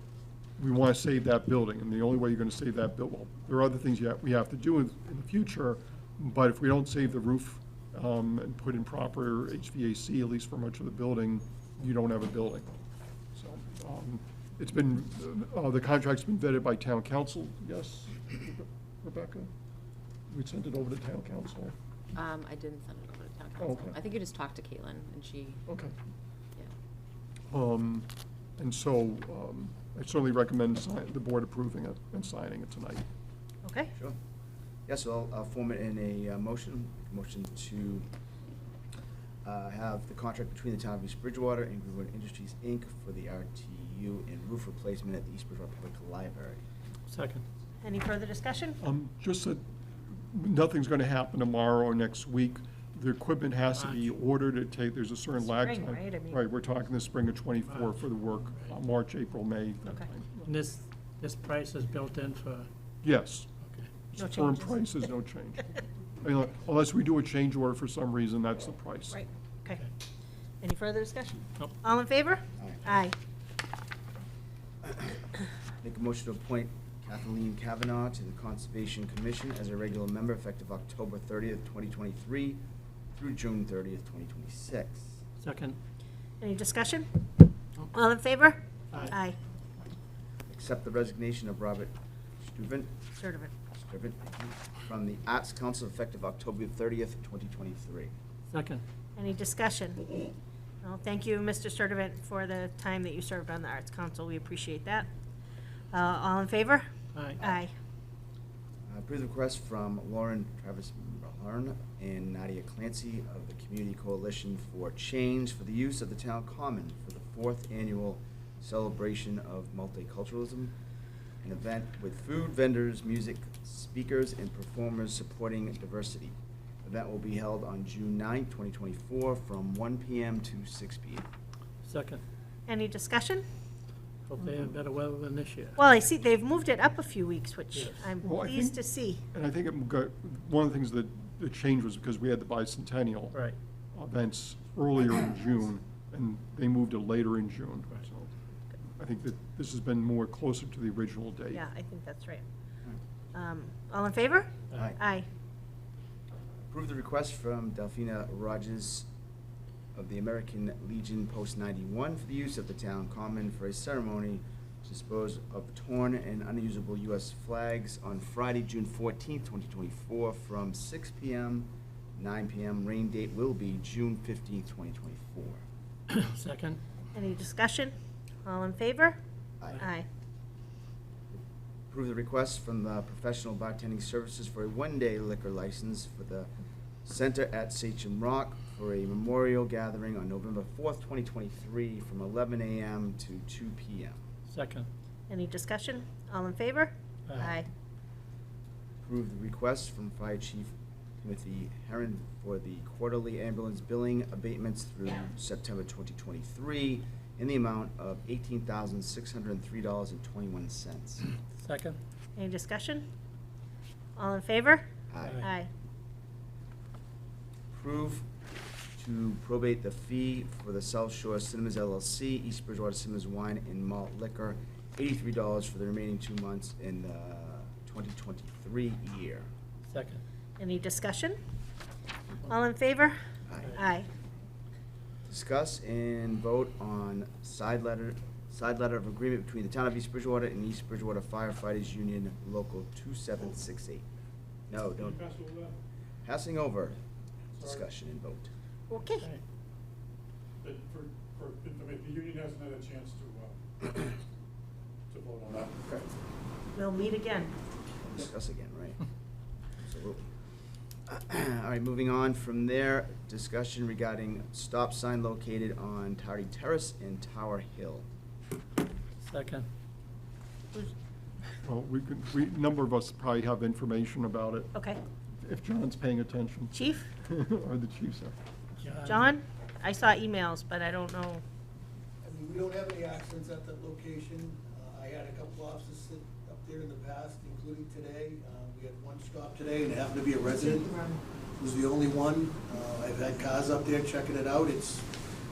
we want to save that building, and the only way you're going to save that building, well, there are other things you have, we have to do in, in the future, but if we don't save the roof, um, and put in proper HVAC, at least for much of the building, you don't have a building. So, um, it's been, uh, the contract's been vetted by town council, yes, Rebecca? We sent it over to town council, Um, I didn't send it over to town Oh, council. okay. I think you just talked to Caitlin, and she, okay. yeah. Um, And so, um, I certainly recommend si- the board approving it and signing it tonight. Okay. Sure. Yeah, so I'll, I'll form it in a uh, motion, motion to uh, have the contract between the town of East Bridgewater and Greenwood Industries, Inc. for the RTU and roof replacement at the East Bridgewater Public Library. Second. Any further discussion? Um, Just that, nothing's going to happen tomorrow or next week. The equipment has to be ordered, it take, there's a certain lag time. Spring, right? I mean- Right, we're talking the spring of '24 for the work, uh, March, April, May, that Okay. time. And this, this price is built in for, Yes. okay. It's No Firm changes. prices, no change. I mean, Unless we do a change order for some reason, that's the price. Right, okay. Any further discussion? Nope. All in favor? Aye. Make a motion to appoint Kathleen Kavanaugh to the Conservation Commission as a regular member effective October thirtieth, twenty twenty-three through June thirtieth, twenty twenty-six. Second. Any discussion? All in favor? Aye. Accept the resignation of Robert Steuben, Servant. Steuben, thank you, from the Arts Council effective October thirtieth, twenty twenty-three. Second. Any discussion? Well, thank you, Mr. Servant, for the time that you served on the Arts Council. We appreciate that. Uh, All in favor? Aye. Aye. Uh, Approve the request from Lauren Travis Mahern and Nadia Clancy of the Community Coalition for Change for the use of the town common for the fourth annual celebration of multiculturalism, an event with food vendors, music speakers, and performers supporting diversity. The Event will be held on June 9, twenty twenty-four, from one PM to six PM. Second. Any discussion? Hope they have better weather than this year. Well, I see they've moved it up a few weeks, which Yes. I'm Well, I pleased to think- see. And I think it got, one of the things that, the change was because we had the bicentennial. Right. events earlier in June, and they moved to later in June. Right. So I think that this has been more closer to the original date. Yeah, I think that's right. Um, All in favor? Aye. Aye. Approve the request from Delphina Rogers of the American Legion Post 91 for the use of the town common for a ceremony to dispose of torn and unusable U.S. flags on Friday, June 14, 2024, from 6 p.m., 9 p.m. Rain date will be June 15, 2024. Second. Any discussion? All in favor? Aye. Aye. Approve the request from the Professional Bartending Services for a one-day liquor license for the Center at Sachem Rock for a memorial gathering on November fourth, twenty twenty-three, from eleven AM to two PM. Second. Any discussion? All in favor? Aye. Approve the request from Fire Chief Timothy Heron for the quarterly ambulance billing abatements through September twenty twenty-three in the amount of eighteen thousand, six hundred and three dollars and twenty-one cents. Second. Any discussion? All in favor? Aye. Aye. approve to probate the fee for the South Shore Cinemas LLC, East Bridgewater Cinemas Wine and Malt Liquor, eighty-three dollars for the remaining two months in the twenty twenty-three year. Second. Any discussion? All in favor? Aye. Aye. Discuss and vote on side letter, side letter of agreement between the town of East Bridgewater and East Bridgewater Firefighters Union Local two seven six eight. No, don't. Passing over discussion and vote. Okay. Aye. But for, for, I mean, the union hasn't had a chance to, uh, to vote on that. Okay. We'll meet again. discuss again, right? Absolutely. All right, moving on from there, discussion regarding stop sign located on Tardy Terrace and Tower Hill. Second. Well, we could, we, a number of us probably have information about it, Okay. if John's paying attention. Chief? Or the chief's. uh, John? I saw emails, but I don't know. I mean, we don't have any accidents at that location. Uh, I had a couple officers sit up there in the past, including today. Uh, We had one stop today and it happened to be a resident, who's the only one. Uh, I've had cars up there checking it out. It's,